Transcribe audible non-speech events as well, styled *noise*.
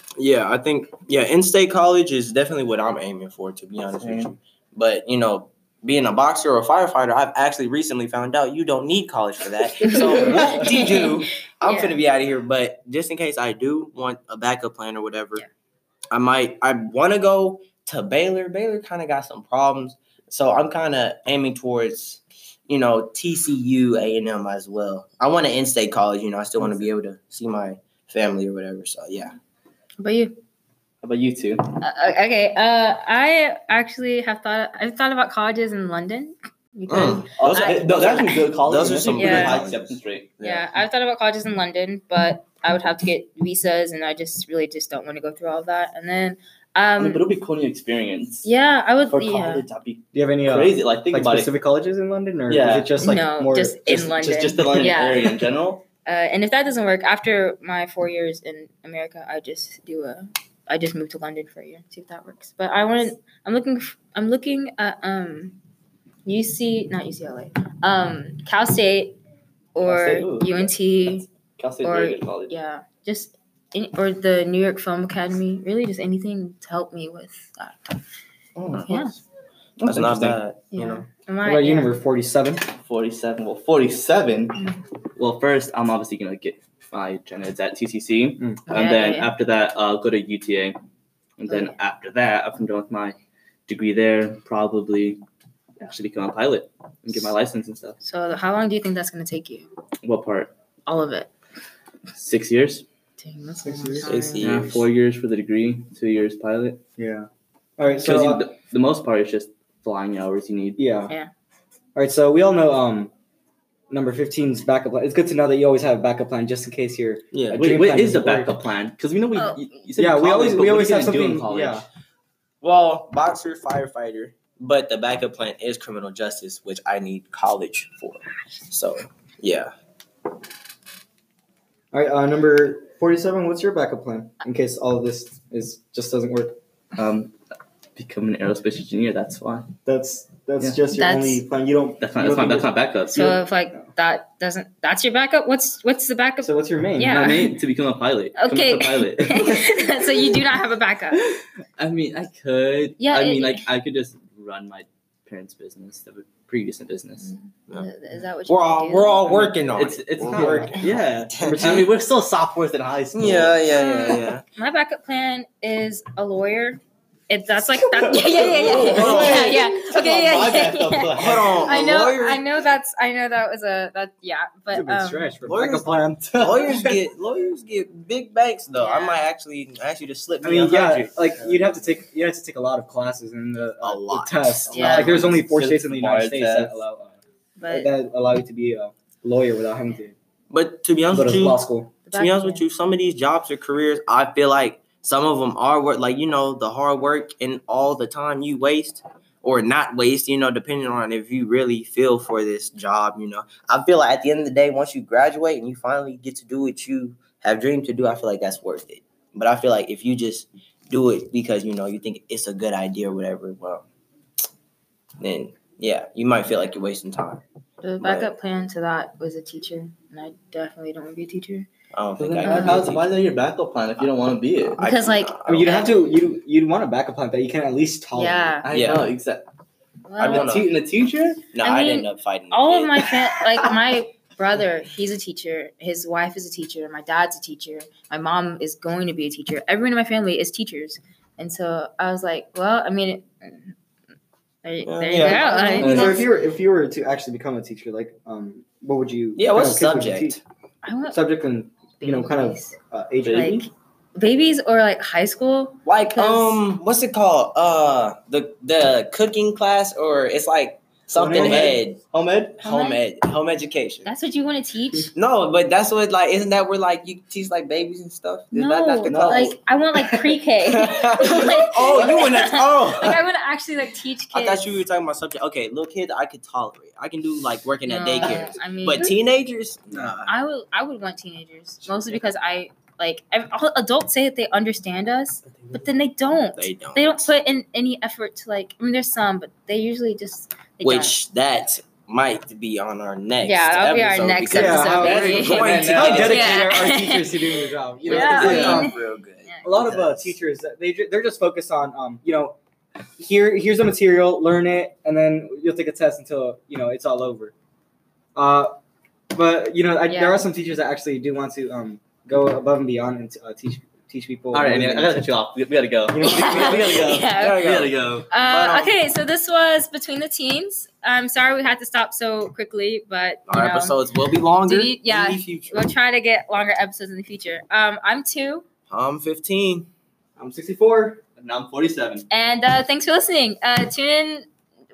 Yeah, I think yeah, in-state college is definitely what I'm aiming for, to be honest with you. But you know, being a boxer or a firefighter, I've actually recently found out you don't need college for *laughs* that. So what do you do? I'm Yeah. gonna be out of here. But just in case I do want a backup plan or whatever, Yeah. I might I want to go to Baylor. Baylor kind of got some problems, so I'm kind of aiming towards you know TCU, A and M as well. I want to in-state college. You know, I still want to be able to see my family or whatever. So yeah. But you? How about you two? Uh, okay. Uh, I actually have thought I've thought about colleges in London because Mm. Also, I- those are some good colleges. Those are some good good high colleges. acceptance rate. Yeah, I've thought about colleges in London, but I would have to get visas, and I just really just don't want to go through all of that. And then, I mean, um, but it'll be cool new experience. yeah, I would. For Yeah, college, that'd be Do you have any uh, crazy. Like, think like about it. specific colleges in London, or Yeah. is it just like no, more? just in Just- London. Just, just the London Yeah. area in *laughs* general. uh, and if that doesn't work, after my four years in America, I just do a, I just moved to London for a year, see if that works. But I want, I'm looking, f- I'm looking at um, UC, not UCLA, um, Cal State Cal or State, ooh, UNT. Cal State's Or- very good college. Yeah, just any- or the New York Film Academy. Really, just anything to help me with that. Oh, Yeah. That's not interesting. bad. Yeah. You know, Am What I- about you, yeah. number forty-seven? 47. Well, 47. Mm. Well, first, I'm obviously going to get my gen eds at TCC. Mm. Yeah, And then yeah. after that, I'll go to UTA. And then Okay. after that, after I'm done with my degree there, probably actually become a pilot and get my license and stuff. So how long do you think that's gonna take you? What part? All of it. Six years? Dang, that's Six a long years. time. Six Yeah, Years. four years for the degree, two years pilot. Yeah. All right. So Because uh, the, the most part is just flying hours you need. yeah. Yeah. All right. So we all know um, number 15's backup plan. It's good to know that you always have a backup plan just in case you're. yeah. dream Wait, what plan is the doesn't work. backup plan? Because we know we Oh. you, you said Yeah, we college, always- but we what always are you have gonna do in something- college? yeah. Well, boxer, firefighter, but the backup plan is criminal justice, which I need college for. So, yeah. All right. Uh, number forty-seven. What's your backup plan in case all of this is just doesn't work? Um, become an aerospace engineer. That's why. That's that's Yeah. just your That's- only plan. You don't. That's not. you That's don't not. That's think not backup. So if like that doesn't, that's your backup. What's what's the backup? *laughs* you're- So what's your main? Yeah. I mean, to become a pilot. Become Okay. a pilot. *laughs* so you do not have a backup. *laughs* I mean, I could. Yeah, I mean, it- like, I could just run my parents' business, the previous business. Yeah. Is that what We're you're all we're all working on It's it. it's We're not. working. Yeah. I mean, we're still sophomores in high school. *laughs* Yeah, yeah, *laughs* yeah, yeah. My backup plan is a lawyer. If that's like *laughs* that, *laughs* yeah, yeah, yeah, yeah, Hold on. yeah, *laughs* yeah. Okay, yeah, My yeah, backup yeah. plan. Hold *laughs* on. I a know, lawyer- I know that's, I know that was a that, yeah, It's a but big um, stretch for lawyers- backup plan. *laughs* lawyers get lawyers get big banks though. I Yeah. might actually ask you to slip. I me mean, a yeah, hundred. like you'd have to take you would have to take a lot of classes and the, A uh, lot. the tests. Yeah. Like there's only four Just states in the United bar States that tests. allow uh, but that allow you to be a lawyer without having to But to be honest go with to you, law school. the to be honest backup- with you, some of these jobs or careers, I feel like some of them are worth, like you know, the hard work and all the time you waste or not waste, you know, depending on if you really feel for this job, you know. I feel like at the end of the day, once you graduate and you finally get to do what you have dreamed to do, I feel like that's worth it. But I feel like if you just do it because you know you think it's a good idea or whatever, well, then yeah, you might feel like you're wasting time. The backup plan to that was a teacher, and I definitely don't want to be a teacher. I don't think I how- can how's- do it. why is that your backup plan if you don't want to be *laughs* it? I- Because, like- I mean, you'd have to you you'd want a backup plan that you can at least tolerate. Yeah, I Yeah. know exactly. well, I don't know. the teacher? No, I I, mean, ended up fighting. the all of kid. my fa- *laughs* like my brother he's a teacher his wife is a teacher my dad's a teacher my mom is going to be a teacher everyone in my family is teachers and so i was like well i mean there, there you Yeah. go So Like, if you were if you were to actually become a teacher, like um, what would you? Yeah, what's kind of kids would you subject? i want teach? Subject and you know, kind of- babies. uh, age. Baby? like babies or like high school Like 'Cause- um, what's it called? Uh, the the cooking class or it's like something Home ed? ed, Home ed? home ed, home education. that's what you want to teach No, but that's what like isn't that where like you teach like babies and stuff? Is no that, that's the class. *laughs* like *laughs* i want like pre-k oh, you want to? *laughs* like Oh. i want to actually like teach kids I thought you were talking about subject. Okay, little kid, I could tolerate. I can do like working at No, daycare. i mean But teenagers, nah. I would I would want teenagers mostly because I like ev- all adults say that they understand us, but then they don't. They don't. They don't put in any effort to like. I mean, there's some, but they usually just. They Which that might be on our next. Yeah, that'll be our episode next because episode. *laughs* we're That's going important. to How get dedicated Yeah. *laughs* are teachers to doing their job? You know, Yeah, it's like, I um, mean- real good. Don't. a lot of uh, teachers they ju- they're just focused on um you know here here's the material learn it and then you'll take a test until you know it's all over uh but you know I, Yeah. there are some teachers that actually do want to um go above and beyond and uh, teach teach people All right, more anyway, I than- gotta cut you off. *laughs* We, we gotta go. You know, *laughs* we- we- we gotta go. *laughs* Yeah. We gotta go. Uh, But, um, okay, so this was between the teens. I'm sorry we had to stop so quickly, but you Our know, episodes will be longer. Do you- yeah. In the future. we'll try to get longer episodes in the future. Um, I'm two, I'm 15. i'm 64 And I'm 47. and uh, thanks for listening. Uh, tune in